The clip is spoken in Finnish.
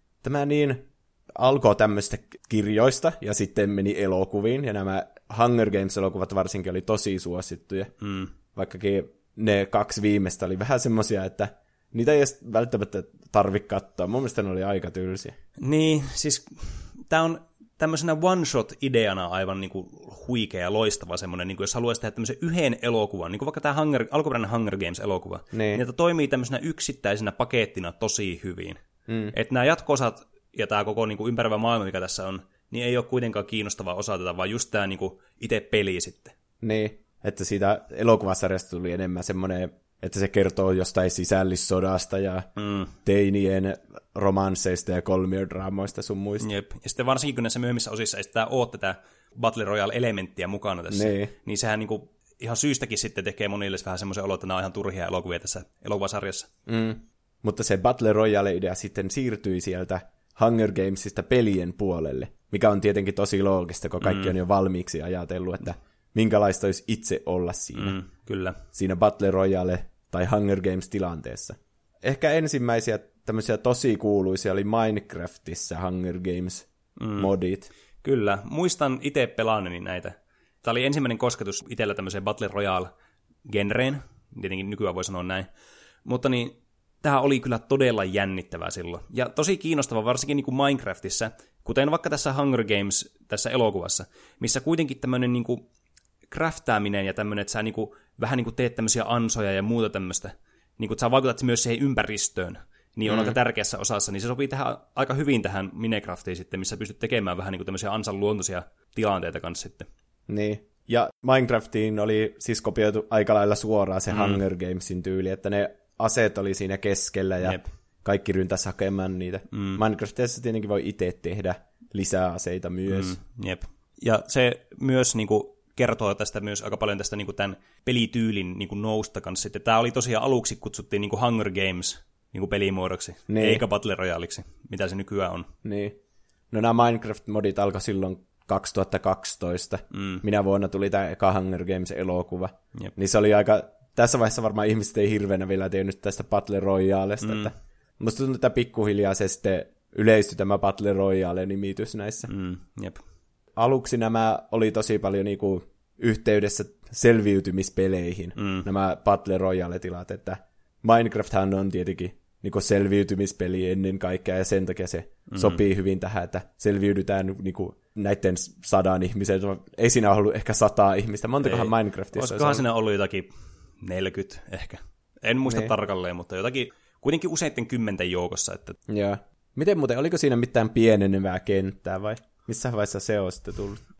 Tämä niin alkoi tämmöistä kirjoista ja sitten meni elokuviin ja nämä Hunger Games-elokuvat varsinkin oli tosi suosittuja. Mm. Vaikkakin ne kaksi viimeistä oli vähän semmoisia, että niitä ei edes välttämättä tarvitse katsoa. Mun mielestä ne oli aika tylsiä. Niin, siis tämä on tämmöisenä one-shot-ideana aivan niin kuin huikea ja loistava semmoinen, niin kuin jos haluaisi tehdä tämmöisen yhden elokuvan, niin kuin vaikka tämä Hunger, alkuperäinen Hunger Games-elokuva, niin. niin että toimii tämmöisenä yksittäisenä pakettina tosi hyvin. Mm. Että nämä jatko-osat ja tämä koko niin kuin ympäröivä maailma, mikä tässä on, niin ei ole kuitenkaan kiinnostava osa tätä, vaan just tämä niin kuin itse peli sitten. Niin, että siitä elokuvasarjasta tuli enemmän semmoinen että se kertoo jostain sisällissodasta ja mm. teinien romansseista ja kolmiodraamoista sun muista. Jep. Ja sitten varsinkin kun näissä myöhemmissä osissa ei sitä ole tätä Battle Royale-elementtiä mukana tässä, niin, niin sehän niinku ihan syystäkin sitten tekee monille vähän semmoisen olo, että nämä on ihan turhia elokuvia tässä elokuvasarjassa. Mm. Mutta se Battle Royale-idea sitten siirtyi sieltä Hunger Gamesista pelien puolelle, mikä on tietenkin tosi loogista, kun kaikki mm. on jo valmiiksi ajatellut, että minkälaista olisi itse olla siinä. Mm, kyllä. Siinä Battle Royale tai Hunger Games-tilanteessa. Ehkä ensimmäisiä tämmöisiä tosi kuuluisia oli Minecraftissa Hunger Games-modit. Mm. Kyllä, muistan itse pelaaneni näitä. Tämä oli ensimmäinen kosketus itsellä tämmöiseen Battle Royale-genreen, tietenkin nykyään voi sanoa näin. Mutta niin, tämä oli kyllä todella jännittävää silloin. Ja tosi kiinnostava, varsinkin niin kuin Minecraftissa, kuten vaikka tässä Hunger Games, tässä elokuvassa, missä kuitenkin tämmöinen niin kuin craftaaminen ja tämmöinen, että sä niinku, vähän niin kuin teet tämmöisiä ansoja ja muuta tämmöistä, niin kuin, sä vaikutat myös siihen ympäristöön, niin on mm. aika tärkeässä osassa, niin se sopii tähän, aika hyvin tähän Minecraftiin sitten, missä pystyt tekemään vähän niin kuin tämmöisiä ansan luontoisia tilanteita kanssa sitten. Niin, ja Minecraftiin oli siis kopioitu aika lailla suoraan se mm. Hunger Gamesin tyyli, että ne aseet oli siinä keskellä ja Jep. kaikki ryntäs hakemaan niitä. Mm. Minecraftissa tietenkin voi itse tehdä lisää aseita myös. Mm, jep. Ja se myös niin kuin, kertoo tästä myös aika paljon tästä niin kuin, tämän pelityylin niin kuin, nousta kanssa. Sitten tämä oli tosiaan aluksi kutsuttiin niin kuin Hunger Games niin kuin pelimuodoksi, niin. eikä Battle Royaleiksi, mitä se nykyään on. Niin. No nämä Minecraft-modit alkoi silloin 2012. Mm. Minä vuonna tuli tämä eka Hunger Games-elokuva. Jep. Niin se oli aika... Tässä vaiheessa varmaan ihmiset ei hirveänä vielä tiennyt tästä Battle Royalesta. Mm. Että musta tuntuu, että pikkuhiljaa se sitten yleistyi tämä Battle Royale-nimitys näissä. Mm. Jep. Aluksi nämä oli tosi paljon niinku yhteydessä selviytymispeleihin, mm. nämä Battle Royale-tilat, että Minecrafthan on tietenkin niin selviytymispeli ennen kaikkea, ja sen takia se mm. sopii hyvin tähän, että selviydytään niin kuin, näiden sadan ihmisen, ei siinä ollut ehkä sataa ihmistä, montakohan ei. Minecraftissa Olisikohan siinä ollut jotakin 40 ehkä, en muista niin. tarkalleen, mutta jotakin, kuitenkin useiden kymmenten joukossa. Että... Joo. Miten muuten, oliko siinä mitään pienenevää kenttää vai missä vaiheessa se on sitten tullut?